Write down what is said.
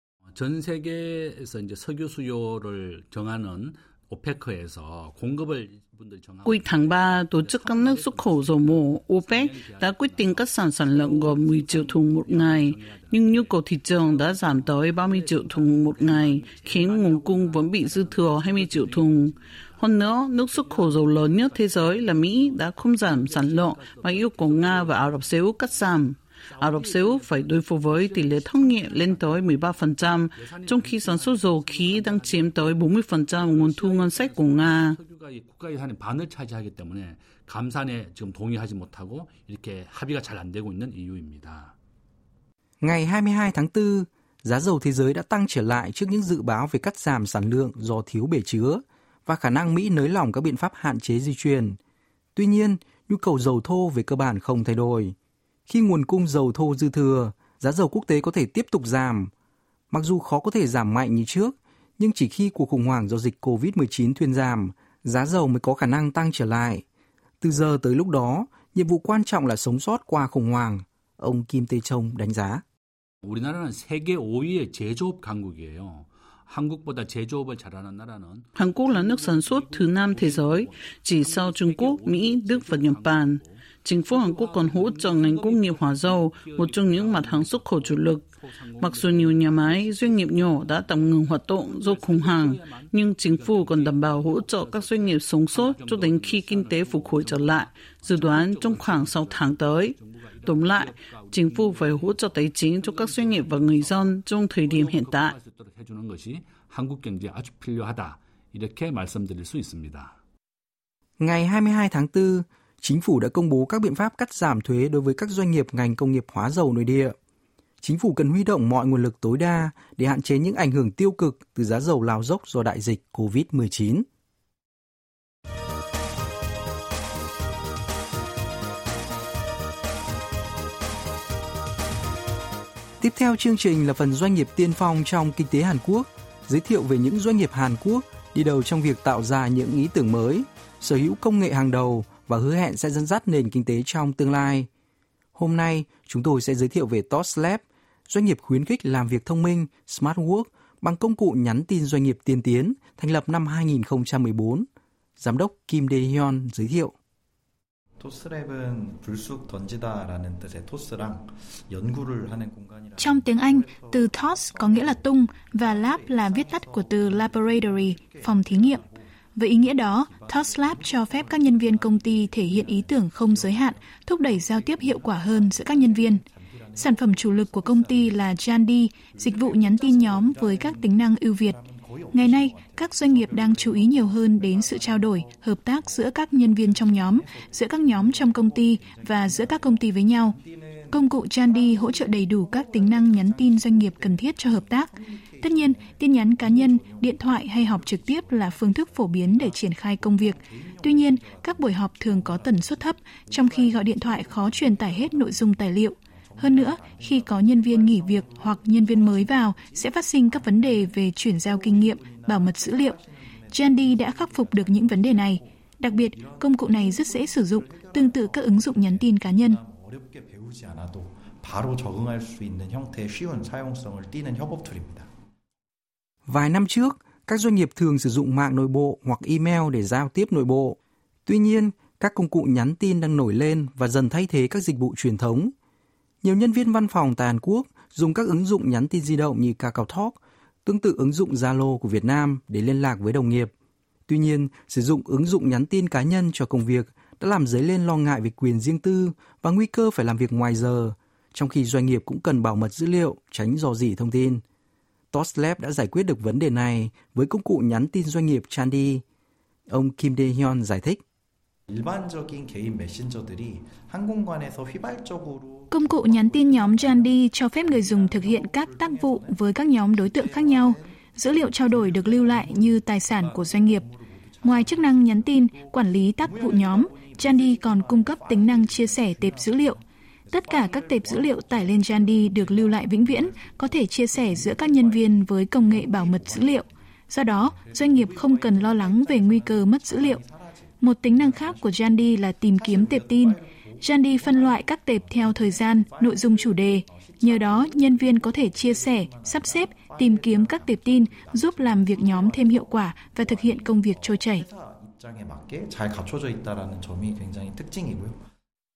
전 세계에서 이제 석유 수요를 정하는 Cuối tháng 3, tổ chức các nước xuất khẩu dầu mỏ OPEC đã quyết định cắt giảm sản lượng gồm 10 triệu thùng một ngày, nhưng nhu cầu thị trường đã giảm tới 30 triệu thùng một ngày, khiến nguồn cung vẫn bị dư thừa 20 triệu thùng. Hơn nữa, nước xuất khẩu dầu lớn nhất thế giới là Mỹ đã không giảm sản lượng mà yêu cầu Nga và Ả Rập Xê Út cắt giảm. Ả Rập Xê Út phải đối phó với tỷ lệ thất nghiệp lên tới 13%, trong khi sản xuất dầu khí đang chiếm tới 40% nguồn thu ngân sách của Nga. 국가의 한 반을 차지하기 때문에 감산에 지금 동의하지 못하고 이렇게 합의가 잘 안 되고 있는 이유입니다. Ngày 22 tháng 4, giá dầu thế giới đã tăng trở lại trước những dự báo về cắt giảm sản lượng do thiếu bể chứa và khả năng Mỹ nới lỏng các biện pháp hạn chế di chuyển. Tuy nhiên, nhu cầu dầu thô về cơ bản không thay đổi khi nguồn cung dầu thô dư thừa, giá dầu quốc tế có thể tiếp tục giảm. Mặc dù khó có thể giảm mạnh như trước, nhưng chỉ khi cuộc khủng hoảng do dịch COVID-19 thuyên giảm, giá dầu mới có khả năng tăng trở lại. Từ giờ tới lúc đó, nhiệm vụ quan trọng là sống sót qua khủng hoảng, ông Kim Tê Trông đánh giá. Hàn Quốc là nước sản xuất thứ năm thế giới, chỉ sau Trung Quốc, Mỹ, Đức và Nhật Bản. Chính phủ Hàn Quốc còn hỗ trợ ngành công nghiệp hóa dầu, một trong những mặt hàng xuất khẩu chủ lực. Mặc dù nhiều nhà máy, doanh nghiệp nhỏ đã tạm ngừng hoạt động do khủng hoảng, nhưng chính phủ còn đảm bảo hỗ trợ các doanh nghiệp sống sót cho đến khi kinh tế phục hồi trở lại, dự đoán trong khoảng 6 tháng tới. Tóm lại, chính phủ phải hỗ trợ tài chính cho các doanh nghiệp và người dân trong thời điểm hiện tại. 이렇게 말씀드릴 수 있습니다. Ngày 22 tháng 4, chính phủ đã công bố các biện pháp cắt giảm thuế đối với các doanh nghiệp ngành công nghiệp hóa dầu nội địa. Chính phủ cần huy động mọi nguồn lực tối đa để hạn chế những ảnh hưởng tiêu cực từ giá dầu lao dốc do đại dịch COVID-19. Tiếp theo chương trình là phần doanh nghiệp tiên phong trong kinh tế Hàn Quốc, giới thiệu về những doanh nghiệp Hàn Quốc đi đầu trong việc tạo ra những ý tưởng mới, sở hữu công nghệ hàng đầu và hứa hẹn sẽ dẫn dắt nền kinh tế trong tương lai. Hôm nay, chúng tôi sẽ giới thiệu về Toss Lab, doanh nghiệp khuyến khích làm việc thông minh, Smart Work, bằng công cụ nhắn tin doanh nghiệp tiên tiến, thành lập năm 2014. Giám đốc Kim Dae-hyun giới thiệu. Trong tiếng Anh, từ toss có nghĩa là tung và lab là viết tắt của từ laboratory, phòng thí nghiệm. Với ý nghĩa đó, Toss Lab cho phép các nhân viên công ty thể hiện ý tưởng không giới hạn, thúc đẩy giao tiếp hiệu quả hơn giữa các nhân viên. Sản phẩm chủ lực của công ty là Jandy, dịch vụ nhắn tin nhóm với các tính năng ưu việt. Ngày nay, các doanh nghiệp đang chú ý nhiều hơn đến sự trao đổi, hợp tác giữa các nhân viên trong nhóm, giữa các nhóm trong công ty và giữa các công ty với nhau. Công cụ Jandy hỗ trợ đầy đủ các tính năng nhắn tin doanh nghiệp cần thiết cho hợp tác. Tất nhiên, tin nhắn cá nhân, điện thoại hay họp trực tiếp là phương thức phổ biến để triển khai công việc. Tuy nhiên, các buổi họp thường có tần suất thấp, trong khi gọi điện thoại khó truyền tải hết nội dung tài liệu. Hơn nữa, khi có nhân viên nghỉ việc hoặc nhân viên mới vào sẽ phát sinh các vấn đề về chuyển giao kinh nghiệm, bảo mật dữ liệu. Jandy đã khắc phục được những vấn đề này. Đặc biệt, công cụ này rất dễ sử dụng, tương tự các ứng dụng nhắn tin cá nhân. 배우지 않아도 바로 적응할 수 있는 형태의 쉬운 사용성을 띠는 협업 툴입니다. Vài năm trước, các doanh nghiệp thường sử dụng mạng nội bộ hoặc email để giao tiếp nội bộ. Tuy nhiên, các công cụ nhắn tin đang nổi lên và dần thay thế các dịch vụ truyền thống. Nhiều nhân viên văn phòng tại Hàn Quốc dùng các ứng dụng nhắn tin di động như KakaoTalk, tương tự ứng dụng Zalo của Việt Nam để liên lạc với đồng nghiệp. Tuy nhiên, sử dụng ứng dụng nhắn tin cá nhân cho công việc đã làm dấy lên lo ngại về quyền riêng tư và nguy cơ phải làm việc ngoài giờ, trong khi doanh nghiệp cũng cần bảo mật dữ liệu, tránh dò dỉ thông tin. Toslab đã giải quyết được vấn đề này với công cụ nhắn tin doanh nghiệp Chandy. Ông Kim Dae-hyun giải thích. Công cụ nhắn tin nhóm Chandy cho phép người dùng thực hiện các tác vụ với các nhóm đối tượng khác nhau. Dữ liệu trao đổi được lưu lại như tài sản của doanh nghiệp. Ngoài chức năng nhắn tin, quản lý tác vụ nhóm, Jandy còn cung cấp tính năng chia sẻ tệp dữ liệu. Tất cả các tệp dữ liệu tải lên Jandy được lưu lại vĩnh viễn, có thể chia sẻ giữa các nhân viên với công nghệ bảo mật dữ liệu. Do đó, doanh nghiệp không cần lo lắng về nguy cơ mất dữ liệu. Một tính năng khác của Jandy là tìm kiếm tệp tin. Jandy phân loại các tệp theo thời gian, nội dung chủ đề. Nhờ đó, nhân viên có thể chia sẻ, sắp xếp, tìm kiếm các tệp tin, giúp làm việc nhóm thêm hiệu quả và thực hiện công việc trôi chảy.